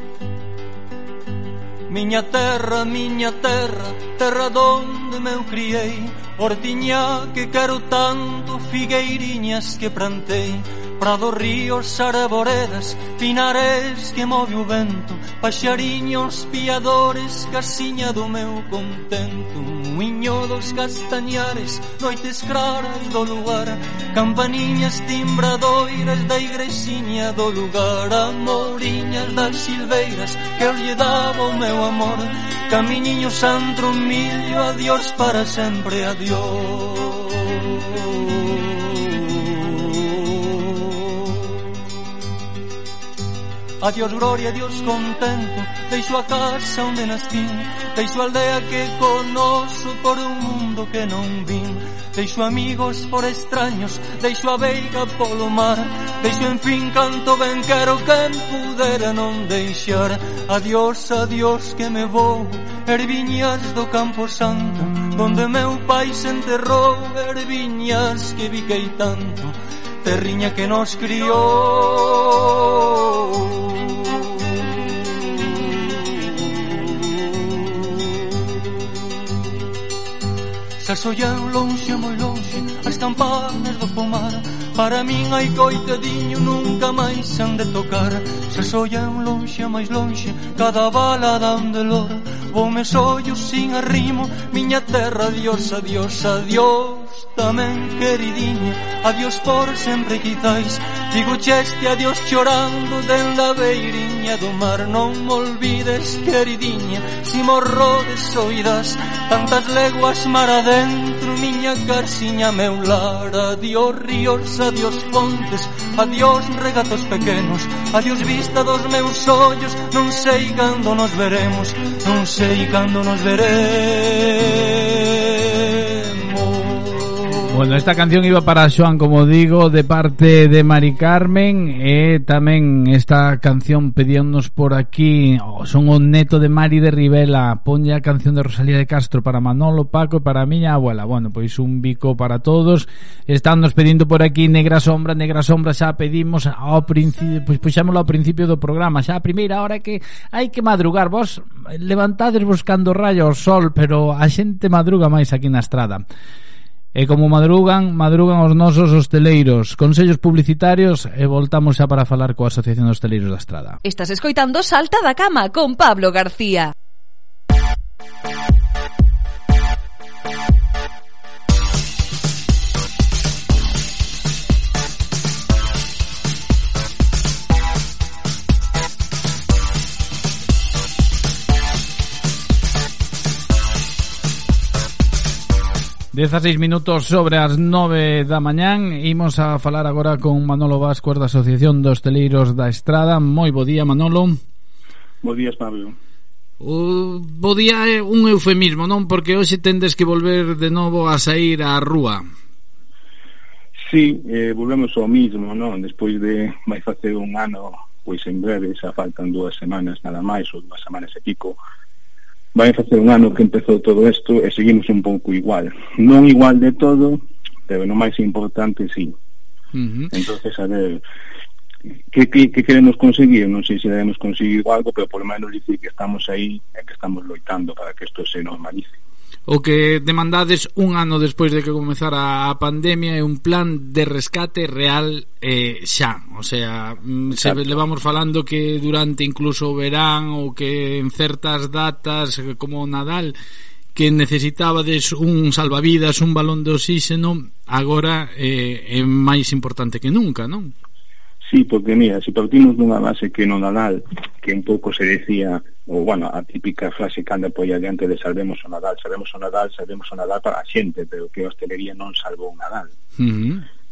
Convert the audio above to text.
Miña terra, miña terra, terra donde me criei Ordiña que quero tanto Figueiriñas que plantei Prado ríos, arboredas, pinares que move o vento Paxariños piadores, casiña do meu contento Muiño dos castañares, noites claras do lugar Campaniñas timbradoiras da igrexiña do lugar Amoriñas das silveiras que eu lle daba o meu amor Camiñiño santro, millo, adiós para sempre, adiós. A Dios gloria, a Dios contento, deixo a casa onde nascín, deixo a aldea que conoso por un mundo que non vin, Deixo amigos por extraños, deixo a veiga polo mar. Deixo en fin canto ben quero quen pudera non deixar. Adiós, adiós que me vou, erviñas do campo santo Donde meu pai se enterrou, erviñas que viquei tanto Terriña que nos criou. Xa sollan lonxe, moi lonxe As campanas do pomar Para min hai coitadiño nunca máis han de tocar. Se sollan lonxe a máis lonxe Cada bala dan de lor Vou mes sin arrimo Miña terra, adiós, adiós, adiós Tamén queridiña Adiós por sempre quizáis Digo cheste adiós chorando Denda beiriña do mar. Non me olvides queridiña Si morrodes soidas Tantas leguas mar adentro Miña carsiña meu lar. Adiós ríos adiós fontes, adiós regatos pequenos, adiós vista dos meus ollos, non sei cando nos veremos, non sei cando nos veremos. Bueno, esta canción iba para Xoan, como digo, de parte de Mari Carmen e tamén esta canción pedíannos por aquí oh, son o neto de Mari de Rivela. Ponlle a canción de Rosalía de Castro para Manolo, Paco e para a miña abuela. Bueno, pois un bico para todos. Están nos pedindo por aquí Negra Sombra Negra Sombra xa pedimos ao principio pois puxámoslo ao principio do programa. Xa a primeira hora que hai que madrugar. Vos levantades buscando rayo ao sol pero a xente madruga máis aquí na estrada. E como madrugan, madrugan os nosos hosteleiros. Consellos publicitarios e voltamos xa para falar coa Asociación de Hosteleiros da Estrada. Estás escoitando Salta da Cama con Pablo García. 16 minutos sobre as 9 da mañán. Imos a falar agora con Manolo Vascuas da Asociación dos Teleiros da Estrada. Moi bo día Manolo. Bo día Pablo O bo día é un eufemismo, non? Porque hoxe tendes que volver de novo a sair á rúa. Sí, eh, volvemos ao mismo, non? Despois de vai facer un ano pois en breve, xa faltan dúas semanas nada máis ou dúas semanas e pico vai facer un ano que empezou todo isto e seguimos un pouco igual. Non igual de todo pero no máis importante sí. Uh -huh. entonces a ver que, que, que queremos conseguir? Non sei se debemos conseguir algo pero por lo menos dicir que estamos aí e que estamos loitando para que isto se normalice. O que demandades un ano despois de que comezara a pandemia é un plan de rescate real eh, xa, o sea, mm, se levamos falando que durante incluso o verán ou que en certas datas como Nadal que necesitabades un salvavidas, un balón de oxígeno, agora eh, é máis importante que nunca, non? Sí, porque mira, se partimos dunha base que no Nadal, que un pouco se decía ou, bueno, a típica frase canda polla pois adiante de salvemos o Nadal, salvemos o Nadal, salvemos o Nadal para a xente, pero que a hostelería non salvou o Nadal. Uh -huh.